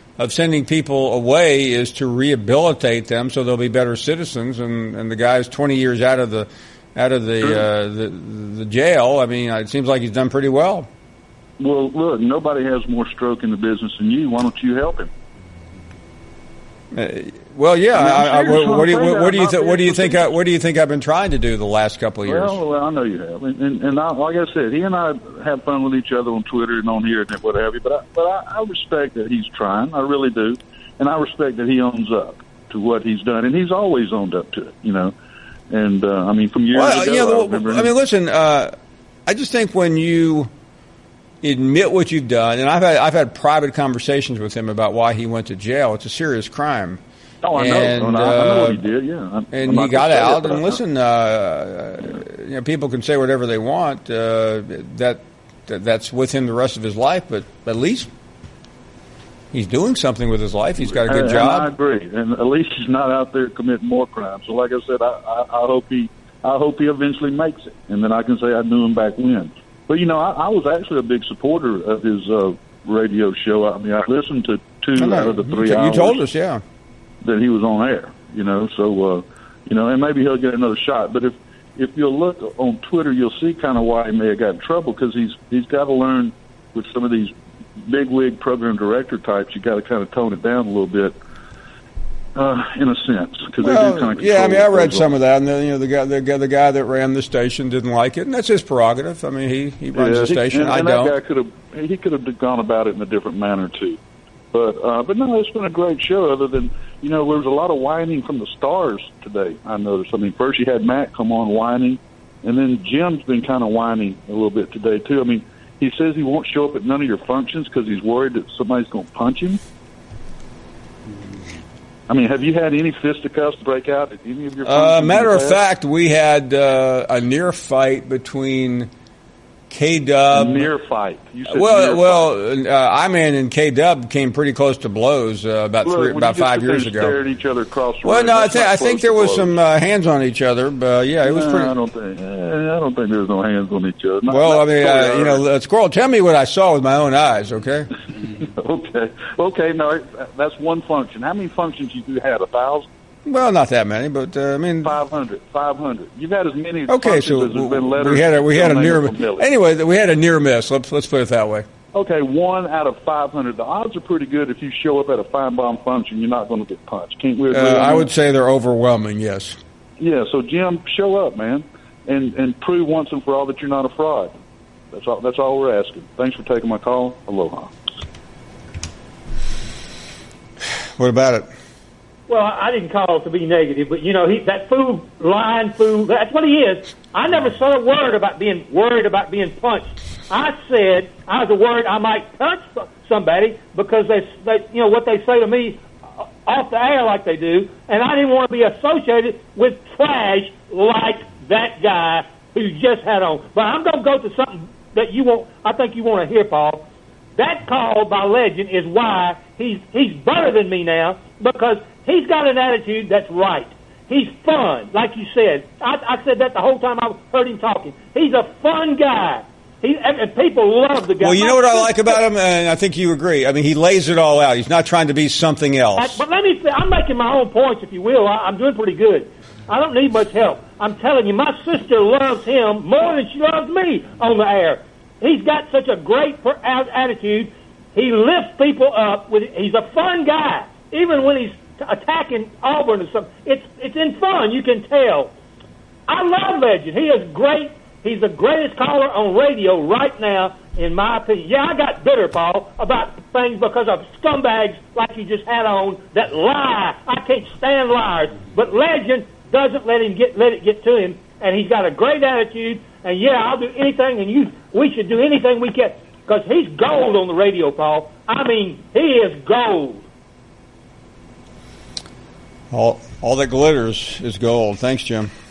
of sending people away is to rehabilitate them so they'll be better citizens. And, and the guy's twenty years out of the out of the uh, the, the jail. I mean, it seems like he's done pretty well. Well, look, nobody has more stroke in the business than you. Why don't you help him? Uh, well, yeah. I I, what, what do you, what, what do you think? What do you think? I, what do you think I've been trying to do the last couple of years? Well, well, I know you have, and, and, and I, like I said, he and I have fun with each other on Twitter and on here and what have you. But I, but I, I respect that he's trying. I really do, and I respect that he owns up to what he's done, and he's always owned up to it. You know, and uh, I mean, from years Well, ago, you know, I. I mean, listen. Uh, I just think when you admit what you've done, and I've had I've had private conversations with him about why he went to jail. It's a serious crime. Oh, I know. And, And I, know uh, what he did. Yeah, I'm- I'm and he got gonna it, out. And listen, uh, you know, people can say whatever they want. Uh, that, that that's with him the rest of his life. But at least he's doing something with his life. He's got a good and, job. And I agree, and at least he's not out there committing more crimes. So, like I said, I, I, I hope he, I hope he eventually makes it, and then I can say I knew him back when. But you know, I, I was actually a big supporter of his uh, radio show. I mean, I listened to two out of the You three t- you hours told us, yeah. that he was on air. You know, so uh, you know, and maybe he'll get another shot. But if if you'll look on Twitter, you'll see kind of why he may have got in trouble because he's he's got to learn with some of these big wig program director types. You got to kind of tone it down a little bit, uh, in a sense, because they do kind of yeah, I mean, I read some of that, and then you know, the guy, the guy, the guy that ran the station didn't like it, and that's his prerogative. I mean, he he runs the station. and, I and don't. That guy could have he could have gone about it in a different manner too. But uh, but no, it's been a great show. Other than you know, there was a lot of whining from the stars today. I noticed. I mean, first you had Matt come on whining, and then Jim's been kind of whining a little bit today too. I mean, he says he won't show up at none of your functions because he's worried that somebody's going to punch him. I mean, have you had any fisticuffs break out at any of your? Uh, matter of fact, we had uh, a near fight between K Dub. Near fight. You said Well, well, uh, I man and K Dub came pretty close to blows uh, about Look, three, about five years ago. Stare at each other across the Well, no, I think I think there was close. some uh, hands on each other, but yeah, it was pretty. I don't think. eh, I don't think there's no hands on each other. Not- well, not I mean, the uh, you know, uh, Squirrel, tell me what I saw with my own eyes, okay? okay, okay. No, that's one function. How many functions you do have? A thousand? Well, not that many, but uh, I mean, 500, 500. You've had as many okay. So as there's been letters. we had a we had a near name it from Millie. anyway. We had a near miss. Let's let's put it that way. Okay, one out of 500. The odds are pretty good if you show up at a Finebaum function, you're not going to get punched. Can't we Uh, I would say they're overwhelming. Yes. Yeah, so Jim, show up, man, and and prove once and for all that you're not a fraud. That's all. That's all we're asking. Thanks for taking my call. Aloha. What about it? Well, I didn't call to be negative, but you know, he that fool, lying fool. That's what he is. I never said a word about being worried about being punched. I said I was worried I might punch somebody because they, they, you know, what they say to me uh, off the air like they do, and I didn't want to be associated with trash like that guy who just had on. But I'm going to go to something that you want. I think you want to hear, Paul. That call by Legend is why he's he's better than me now because he's got an attitude that's right. He's fun, like you said. I, I said that the whole time I heard him talking. He's a fun guy. He and, people love the guy. Well, you know what I like about him, and I think you agree. I mean, he lays it all out. He's not trying to be something I, else. but let me say, I'm making my own points, if you will. I, I'm doing pretty good. I don't need much help. I'm telling you, my sister loves him more than she loves me on the air. He's got such a great per- attitude. He lifts people up. With he's a fun guy, even when he's attacking Auburn or something. It's it's in fun. You can tell. I love Legend. He is great. He's the greatest caller on radio right now, in my opinion. Yeah, I got bitter, Paul, about things because of scumbags like you just had on that lie. I can't stand liars. But Legend doesn't let him get let it get to him, and he's got a great attitude. And yeah, I'll do anything, and you we should do anything we can because he's gold on the radio, Paul. I mean, he is gold. All all that glitters is gold. Thanks, Jim.